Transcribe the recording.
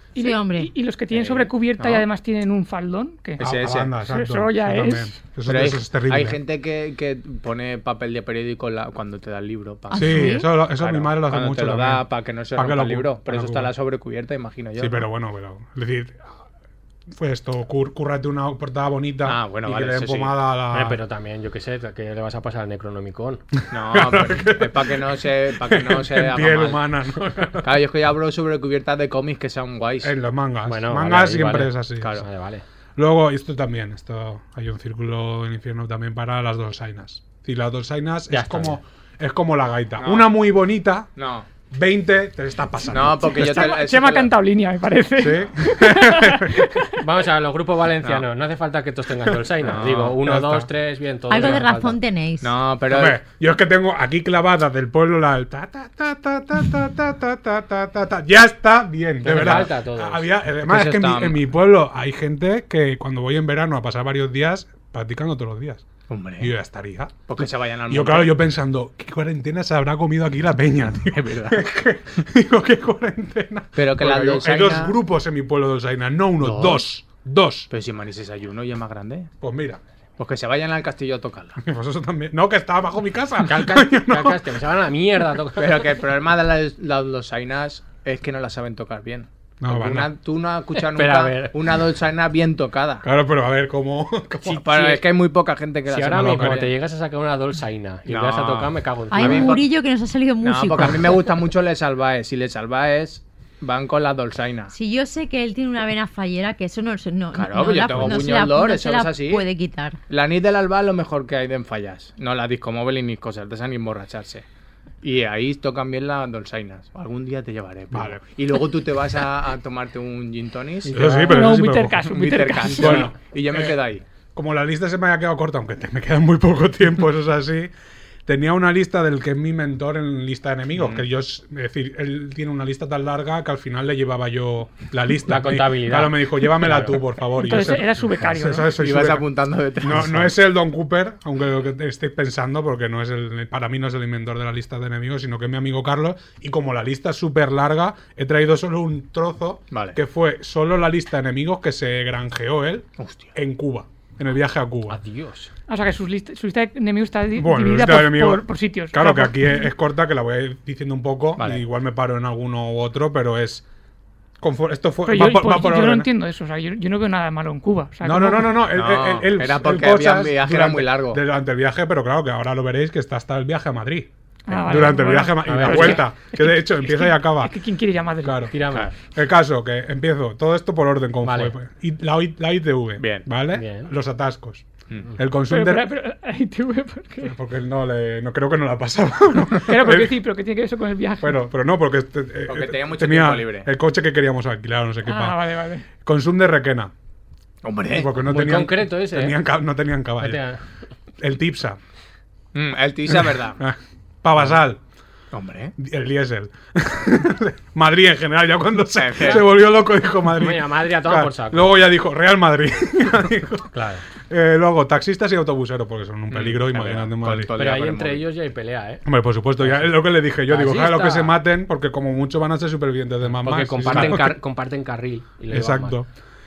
Y, Sí, le- hombre. y- y los que Eh, tienen sobrecubierta y no. además tienen un faldón, que Ese- veo. Ah, anda, Eso- exacto, eso ya es- también. Eso, Pero hay, eso es terrible. hay gente que, que pone papel de periódico la- cuando te da el libro. pa- Ah, Sí, ¿sí? eso, lo- eso Claro, mi madre lo hace cuando mucho. te lo da también. para que no se Pa' rompa el lo- libro. Por para eso lo- está la sobrecubierta, imagino yo. Sí, pero bueno, pero. Es decir, pues esto, cur- cúrrate una portada bonita Ah, bueno, y vale, que le eso den sí. pomada a la. Hombre, pero también, yo qué sé, que le vas a pasar al Necronomicon. No, pero es para que no se, para que no se en haga piel mal. humana, ¿no? Claro, yo es que ya hablo sobre cubiertas de cómics que sean guays. en los mangas. Bueno, mangas vale, ahí, siempre vale. es así. Claro. Vale, vale. Luego, esto también, esto hay un círculo en el infierno también para las dolsainas. Y las dolsainas Ya es está, como, es como la gaita. No. Una muy bonita, No, 20 te está pasando. no, porque yo Chema, te, Chema ha te lo- cantado línea, me parece. Sí, Vamos a ver, los grupos valencianos. No, hace falta que todos tengan Dolsaina. No, Digo, uno, ya está. dos, tres, bien, todo. Algo no de hace falta. razón tenéis. No, pero Hombre, yo es que tengo aquí clavada del pueblo la del ta ta ta ta ta ta ta ta ta ta ta ta. Ya está bien, de Pero me verdad. falta todo eso. Había, además, Eso es que en está- mi, en mi pueblo hay gente que cuando voy en verano a pasar varios días, practican todos los días. Hombre. Y yo ya estaría. Porque se vayan al Y yo, monte. claro, yo pensando, ¿qué cuarentena se habrá comido aquí la peña, tío? Es verdad. Digo, ¿qué cuarentena? Pero que la Porque yo- Hay dolzaina- dos grupos en mi pueblo de Dolzaina, no uno, Dos. dos. Dos. Pero si Manises hay uno y es más grande. Pues mira, Pues que se vayan al castillo a tocarla. pues eso también. No, que estaba bajo mi casa. Calcas, calcas, te me saben a la mierda. toca. Pero que el problema de las, las dolzainas es que no las saben tocar bien. No, Porque van a- una- tú no has escuchado Espera, nunca a ver. una dolzaina bien tocada. Claro, pero a ver cómo. Sí, cómo- Para- sí. es que hay muy poca gente que Si las ahora me sabe lo mismo creo. te llegas a sacar una dolzaina y No. vas a tocar, me cago en Ah, Hay ti. un mí- murillo que nos ha salido músico. No, porque a mí me gusta mucho Les Albaes. Y Les Albaes van con las dolzainas. Si yo sé que él tiene una vena fallera, que eso no, no- no, Claro, no yo la, tengo no se Buñol la- Lore, no eso se la es así. puede quitar. La Nid del Alba es lo mejor que hay de en fallas. No la discomóvil ni cosas de esas ni emborracharse. Y ahí tocan bien las dolzainas. Algún día te llevaré. primo. Vale. Y luego tú te vas a, a tomarte un gin tonic. Eso sí, pero Ah, eso no, un sí, pero- bitter cash, un un bitter bitter cash. cash. Bueno, y yo me eh, quedo ahí. Como la lista se me haya quedado corta, aunque te- me queda muy poco tiempo, eso es así. Tenía una lista del que es mi mentor en lista de enemigos, que yo, es es decir, él tiene una lista tan larga que al final le llevaba yo la lista. La contabilidad. Claro, me dijo, llévamela Claro. tú, por favor. Y yo Entonces sé- era su becario. ¿no? Eso- eso Y es vas súper- apuntando detrás. No, no es el Don Cooper, aunque lo que estéis pensando, porque no es el, para mí no es el inventor de la lista de enemigos, sino que es mi amigo Carlos. Y como la lista es súper larga, he traído solo un trozo, Vale. que fue solo la lista de enemigos que se granjeó él en Cuba, en el viaje a Cuba. Adiós. O sea que sus list- su lista de enemigos está di- Bueno, la dividida lista por, de enemigos- por- por sitios. Claro O que sea, aquí es, es corta, que la voy a ir diciendo un poco, Vale. y igual me paro en alguno u otro, pero es... conforme- esto fue, Pero va yo, por- pues, va por yo no orden, ¿eh? entiendo eso. O sea, yo, yo no veo nada malo en Cuba. O sea, No, ¿cómo no, no, no, no. El, No, el- el- era el porque había podcast un viaje, era muy largo. Durante el viaje, pero claro que ahora lo veréis que está hasta el viaje a Madrid. Ah, vale, durante el bueno. viaje a Ma- A y ver, la es vuelta. que- Que, es de que- hecho es empieza que- y acaba. Es que ¿quién quiere llamar de Claro. Tira más. El caso, que empiezo. Todo esto por orden como Vale. fue. Y la, I- la ITV. Bien. Mm. ¿Vale? Bien. Los atascos. El consumo Pero, de. pero, pero, ahí te veo, ¿por qué? Porque no le. No creo que no la pasaba. Claro, pero, ¿qué- sí, pero ¿qué tiene que ver eso con el viaje? Ah, Bueno, pero no, porque, este- eh, Porque tenía mucho tiempo libre. el coche que queríamos alquilar, no sé qué. ah, pa. vale, vale. Consum de Requena. Hombre. Porque no muy tenían, concreto ese, ¿eh? tenían ca- no tenían caballo. Vete a- El Tipsa. Mm, el Tisa, verdad. Ah, Pavasal. Hombre. El diésel. Madrid en general, ya cuando se, En general. se volvió loco dijo Madrid. Venga, Madrid a tomar por saco. Luego ya dijo Real Madrid. Ya dijo. Claro. Eh, luego taxistas y autobuseros, porque son un peligro, Mm, es imagínate verdad. en Con Madrid. todo el Pero día ahí con el entre móvil. ellos ya hay pelea, ¿eh? Hombre, por supuesto, ya es lo que le dije yo. Digo, Taxista. claro que se maten, porque como mucho van a ser supervivientes de mamá. Porque comparten, carril. car- comparten carril. Y le va Exacto. mal.